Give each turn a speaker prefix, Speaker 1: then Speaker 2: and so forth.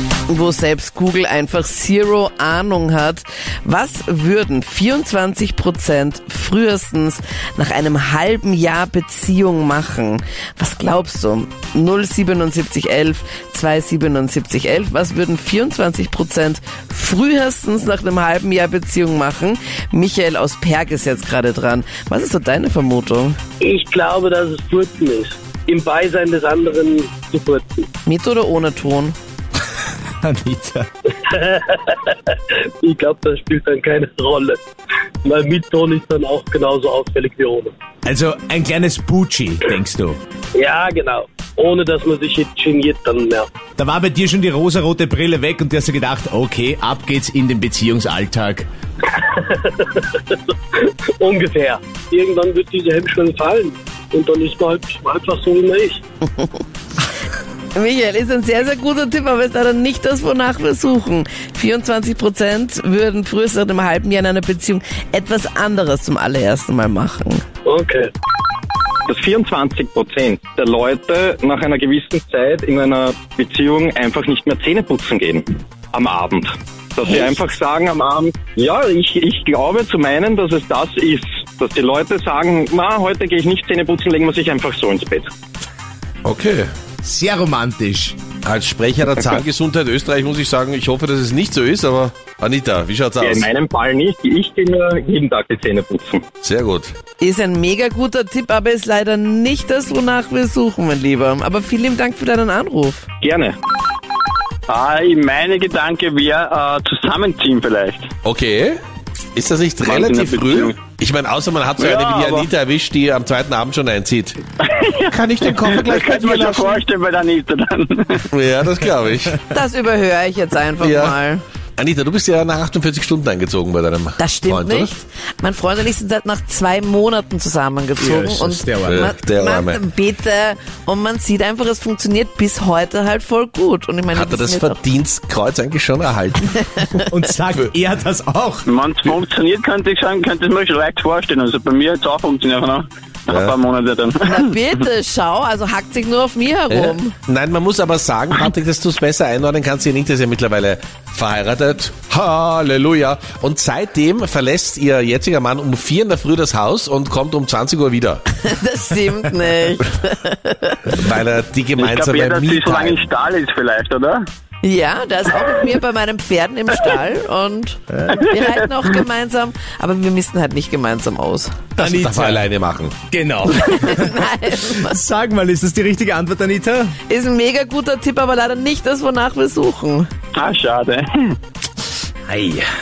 Speaker 1: wo selbst Google einfach zero Ahnung hat. Was würden 24 Prozent frühestens nach einem halben Jahr Beziehung machen? Was glaubst du? 07711 27711. Was würden 24 Prozent frühestens nach einem halben Jahr Beziehung machen? Michael aus Perg ist jetzt gerade dran. Was ist so deine Vermutung?
Speaker 2: Ich glaube, dass es Furzen ist. Im Beisein des anderen zu furzen.
Speaker 1: Mit oder ohne Ton?
Speaker 3: Anita.
Speaker 2: Ich glaube, das spielt dann keine Rolle. Weil mit Ton ist dann auch genauso auffällig wie ohne.
Speaker 3: Also ein kleines Bucci, denkst du.
Speaker 2: Ja, genau. Ohne, dass man sich jetzt geniert, dann nervt.
Speaker 3: Da war bei dir schon die rosarote Brille weg und du hast dir gedacht, okay, ab geht's in den Beziehungsalltag.
Speaker 2: Ungefähr. Irgendwann wird diese Hemmschwelle fallen. Und dann ist man halt einfach so, wie man ist.
Speaker 1: Michael, ist ein sehr, sehr guter Tipp, aber ist leider nicht das, wonach wir suchen. 24 Prozent würden frühestens nach einem halben Jahr in einer Beziehung etwas anderes zum allerersten Mal machen.
Speaker 2: Okay.
Speaker 4: dass 24 Prozent der Leute nach einer gewissen Zeit in einer Beziehung einfach nicht mehr Zähne putzen gehen am Abend. Dass sie einfach sagen am Abend, ja, ich, ich glaube zu meinen, dass es das ist. Dass die Leute sagen, na, heute gehe ich nicht Zähne putzen, legen wir sich einfach so ins Bett.
Speaker 5: Okay.
Speaker 3: Sehr romantisch.
Speaker 5: Als Sprecher der Zahngesundheit Österreich muss ich sagen, ich hoffe, dass es nicht so ist, aber Anita, wie schaut's
Speaker 4: Ja,
Speaker 6: Also.
Speaker 5: aus?
Speaker 4: in meinem Fall nicht. Ich gehe mir jeden Tag die Zähne putzen.
Speaker 5: Sehr gut.
Speaker 1: Ist ein mega guter Tipp, aber ist leider nicht das, wonach wir suchen, mein Lieber. Aber vielen lieben Dank für deinen Anruf.
Speaker 4: Gerne.
Speaker 6: Ah, ich- meine Gedanke wäre, äh, zusammenziehen vielleicht.
Speaker 5: Okay. Ist das nicht
Speaker 4: in
Speaker 5: relativ
Speaker 4: der
Speaker 5: früh?
Speaker 4: Beziehung.
Speaker 5: Ich meine, außer man hat so
Speaker 6: Ja,
Speaker 5: eine wie die
Speaker 6: aber-
Speaker 5: Anita erwischt, die am zweiten Abend schon einzieht. Kann ich den Koffer
Speaker 6: Das könnte man schon vorstellen bei der Anita dann.
Speaker 5: Ja, das glaube ich.
Speaker 1: Das überhöre ich jetzt einfach
Speaker 5: Ja.
Speaker 1: mal.
Speaker 5: Anita, du bist ja nach 48 Stunden eingezogen bei deinem
Speaker 1: Das stimmt
Speaker 5: Freund,
Speaker 1: nicht. Mein Freund und ich sind seit nach zwei Monaten zusammengezogen.
Speaker 3: Jesus,
Speaker 1: und
Speaker 3: der Arme.
Speaker 1: man,
Speaker 5: Der
Speaker 1: man,
Speaker 5: Arme.
Speaker 1: bitte. Und man sieht einfach, es funktioniert bis heute halt voll gut. Und ich meine,
Speaker 5: Oder? Hat er
Speaker 1: wir
Speaker 5: das
Speaker 1: sind jetzt auch-
Speaker 5: Verdienstkreuz eigentlich schon erhalten?
Speaker 3: Und sagt er das auch?
Speaker 6: Wenn es funktioniert, könnte ich sagen, könnte ich mir schon leicht vorstellen. Also bei mir jetzt auch funktioniert noch. Nach ein paar Monaten dann.
Speaker 1: Na bitte, schau, also hackt sich nur auf mir herum.
Speaker 5: Nein, man muss aber sagen, Patrick, dass du es besser einordnen kannst. Ihr Nink ist ja mittlerweile verheiratet. Halleluja. Und seitdem verlässt ihr jetziger Mann um 4 in der Früh das Haus und kommt um 20 Uhr wieder,
Speaker 1: Das stimmt nicht.
Speaker 5: weil er die
Speaker 6: Ich glaube eher,
Speaker 5: gemeinsame
Speaker 6: dass sie so lange im
Speaker 5: Me-Time...
Speaker 6: Stall ist vielleicht, oder?
Speaker 1: Ja, der ist auch mit mir bei meinen Pferden im Stall und wir reiten auch gemeinsam, aber wir misten halt nicht gemeinsam aus.
Speaker 5: Das darf er alleine machen.
Speaker 3: Genau.
Speaker 1: Nein.
Speaker 3: Sag mal, ist das die richtige Antwort, Anita?
Speaker 1: Ist ein mega guter Tipp, aber leider nicht das, wonach wir suchen.
Speaker 6: Ah, schade.
Speaker 3: Ei.